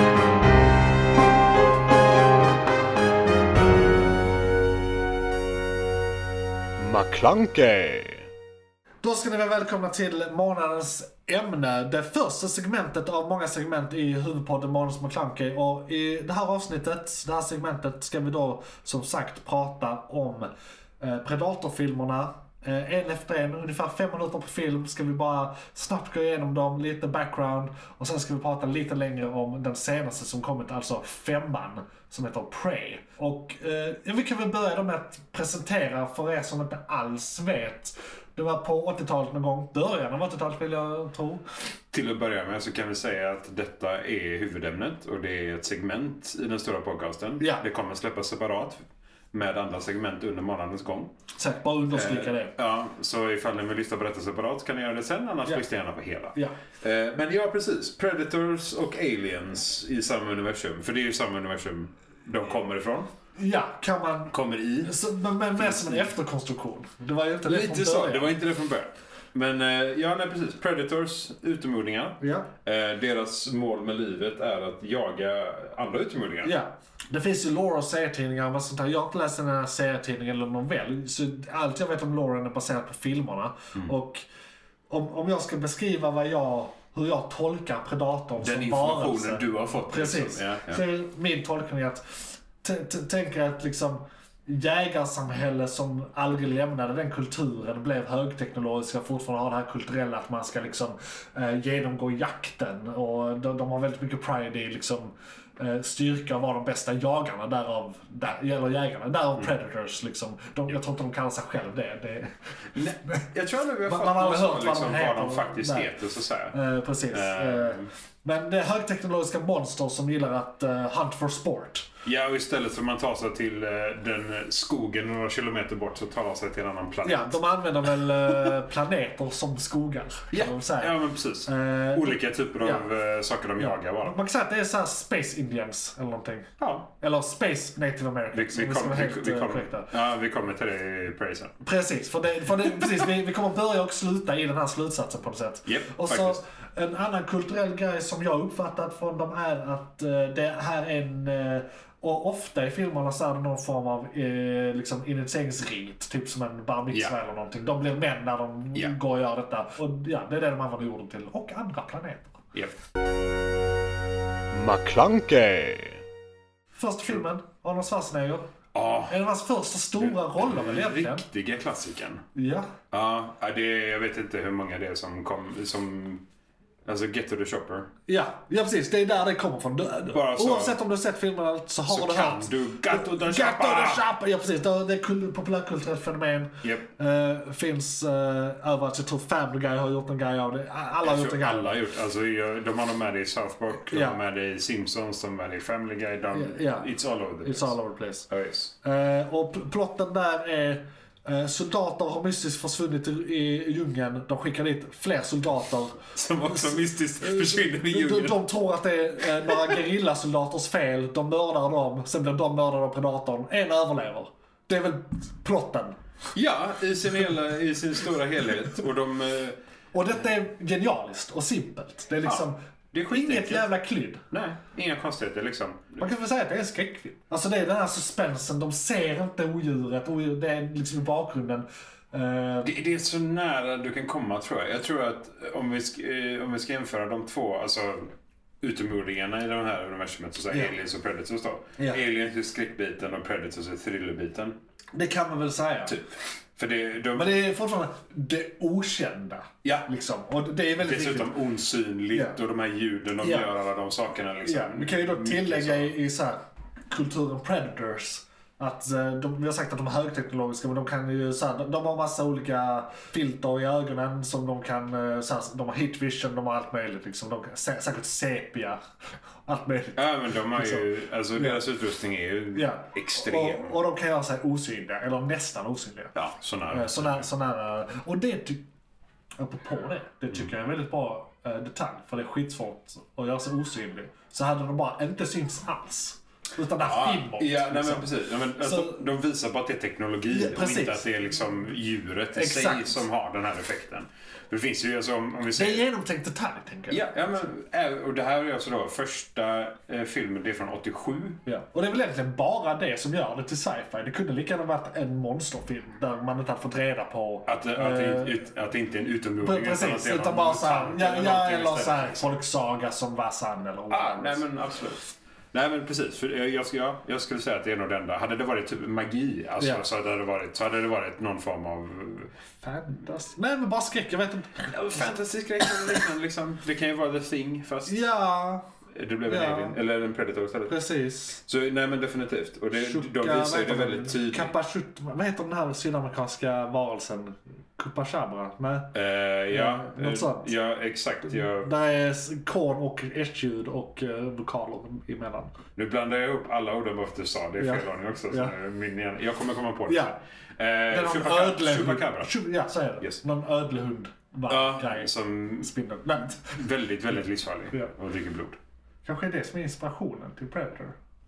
McClunkey! Då ska ni vara välkomna till månadens ämne. Det första segmentet av många segment i huvudpodden Månadens McKlunky. Och i det här avsnittet, det här segmentet, ska vi då som sagt prata om eh, Predator-filmerna. Eh, en efter en, ungefär fem minuter på film, ska vi bara snabbt gå igenom dem, lite background. Och sen ska vi prata lite längre om den senaste som kommit, alltså femman, som heter Prey. Och eh, ja, vi kan väl börja då med att presentera för er som inte alls vet. Det var på 80-talet någon gång, början av 80-talet vill jag tro. Till att börja med så kan vi säga att detta är huvudämnet och det är ett segment i den stora podcasten. Ja. Det kommer släppas separat med andra segment under månadens gång. Säkert bara Eh, understryka det. Ja, så ifall ni vill lyssna på detta separat kan ni göra det sen, annars Ja. lyssna gärna på hela. Ja. Eh, Men ja, precis. Predators och Aliens i samma universum. För det är ju samma universum de kommer ifrån. Ja, kan man. Kommer i. Så, men, men mer som en efterkonstruktion. Det var ju inte det Lite så. Det var inte det från början. Men eh, ja, nej precis. Predators, utomjordingar. Ja. Eh, deras mål med livet är att jaga andra utomjordingar. Ja. Det finns ju lore och serietidningar och sånt här. Jag har inte läst den här serietidningen eller novell. Så allt jag vet om loren är baserat på filmerna. Mm. Och om, om jag ska beskriva vad jag, hur jag tolkar Predatorn Den som informationen varelse, du har fått. Precis. Liksom. Ja, ja. Så är min tolkning att, t- t- tänk er att liksom jägarsamhälle som aldrig lämnade den kulturen, blev högteknologiska, fortfarande har det här kulturella att man ska liksom eh, genomgå jakten och de, de har väldigt mycket pride i liksom eh, styrka och vara de bästa jagarna, därav, där, eller jägarna, därav Mm. predators liksom. De, jag tror inte de kallar sig själv det. det Nej, jag tror aldrig vi har Man- fått man har någon aldrig hört vad sån, liksom, de vad heter de och- faktiskt nej. heter. Så, så här. Eh, precis. Eh. Eh, men det är högteknologiska monster som gillar att eh, hunt for sport. Ja, och istället för att man tar sig till eh, den skogen några kilometer bort så tar man sig till en annan planet. Ja, de använder väl eh, planeter som skogar. Kan ja. man väl säga. ja men precis. Eh, Olika typer av eh, saker de jagar bara. Man kan säga att det är så här Space Indians eller någonting. Ja, Eller Space Native Americans. vi, om vi, vi ska vara kommer, vi, helt, vi, eh, kommer, korrekta. ja, vi kommer till det i Prey sen. Precis, för, det, för det, precis, vi, vi kommer börja och sluta i den här slutsatsen på något sätt. Japp, och så, faktiskt. en annan kulturell grej som jag uppfattat från dem är att eh, det här är en eh, och ofta i filmerna så är det någon form av eh, liksom initieringsrit, typ som en bar mitzvah Ja. eller någonting. De blir män när de Ja. går och gör detta. Och ja, det är det de använder jorden till. Och andra planeter. Japp. McClunkey! Första filmen, Arnold Schwarzenegger. Ja, En av hans första stora roller väl egentligen? riktiga klassikern. Ja. Ja, ja, det, jag vet inte hur många det är som kom... Som, alltså Get to the Shopper. ja. Ja, precis. Det är där det kommer från. Du, du- Bara så. Oavsett om du har sett filmen eller inte så har Så du kan hört. du Gato Gato da da Chapa! Chapa! Ja, precis. Det det är kul- populärkulturellt fenomen. Japp. Eh, finns eh, överallt. Jag tror Family Guy har gjort en grej av det. Alla har Jag gjort en tror grej. alla har gjort. Alltså, jag- de har nog med det i South Park, de Ja. har med det i Simpsons, de har med det i Family Guy. De, Ja, ja. It's all over the It's all over the place. Ja, yes. Eh, och pl- plotten där är eh, soldater har mystiskt försvunnit i, i djungeln. De skickar dit fler soldater. Som också mystiskt försvinner i De, djungeln. de tror att det är eh, några gerillasoldaters fel. De mördar dem, sen blir de mördade av predatorn. En överlever. Det är väl plotten. Ja, i sin, hela, i sin stora helhet. Och de... eh, Och detta är genialiskt och simpelt. Det är liksom Ja, det är skitenkelt. inget jävla klyd. Nej, inga konstigheter liksom. Man kan väl säga att det är en skräckfilm. Alltså det är den här suspensen, de ser inte odjuret. odjuret det är liksom i bakgrunden. Eh, Det, det är så nära du kan komma tror jag. Jag tror att om vi, sk- eh, om vi ska jämföra de två, alltså utomjordingarna i det här universumet, så säger Ja. aliens och predators då. Ja. Aliens är skräckbiten och predators är thrillerbiten. det kan man väl säga. Typ. För det, de, Men det är fortfarande det okända. Ja. Liksom. Och det är väldigt viktigt. dessutom osynligt Ja. och de här ljuden de Ja. gör, alla de sakerna liksom. Ja, vi kan ju då Mycket tillägga så. i, i så här, kulturen Predators. Att eh, de, vi har sagt att de är högteknologiska men de kan ju så här, de, de har massa olika filter i ögonen som de kan, eh, så här, de har hit vision, de har allt möjligt liksom. De kan, sä, säkert sepia, allt möjligt. Ja men de har ju, alltså deras utrustning är ju Liksom. Ja. extrem. Och, och de kan göra sig osynliga, eller nästan osynliga. ja, så nära. Eh, Så nära, så nära. Och eh, det ty- apropå det. Det Mm. tycker jag är en väldigt bra eh, detalj. För det är skitsvårt att göra sig osynlig. Så hade de bara inte synts alls. Utan där Ja, inåt. ja nej, liksom. men precis. Ja, men, alltså, Så- de visar på att det är teknologi Ja, och precis. inte att det är liksom djuret i sig Exakt. som har den här effekten. För det finns ju, alltså, om, om vi Det är en säger... genomtänkt detalj, tänker jag. Ja, ja, men, äh, och det här är alltså då första eh, filmen, det är från 87. Ja. Och det är väl egentligen bara det som gör det till sci-fi. Det kunde lika gärna varit en monsterfilm där man inte hade fått reda på... Att, eh, att, det, ut, att det inte är en utomjording Pre- utan att Precis, det är någon utan bara såhär, mutant ja, ja, någonting eller istället, såhär liksom. folksaga som var sann eller Ah, osann. nej men absolut. Nej men precis, för jag, jag, jag, jag skulle säga att det är nog det enda. Hade det varit typ magi alltså, Ja. så, hade det varit, så hade det varit någon form av... Fantasy. Nej men bara skräck, jag vet inte. Fantasy-skräck eller liknande liksom. Det kan ju vara The Thing fast Ja, det blev en Ja. alien. Eller en Predator istället. precis. Så nej men definitivt. Och det, de visar ju det väldigt tydligt. Kapashut, vad heter den här sydamerikanska varelsen? Kupachabra? Nej. Eh, ja, något eh, sånt. ja, exakt. Jag, Där är s- korn och S-ljud och eh, vokaler emellan. nu blandar jag ihop alla orden bara för att du sa det i Ja. fel ordning också. Så Ja. nu är min hjärna, jag kommer komma på det. Ja. Eh, Det är någon Chupacabra- ödlehund. Chupacabra. Chup- Ja, så är det. Yes. Någon ödlehund. Ja, grej. som Spindel. Nej, Väldigt, väldigt livsfarlig. Ja. Och dricker blod. kanske är det som är inspirationen till Predator.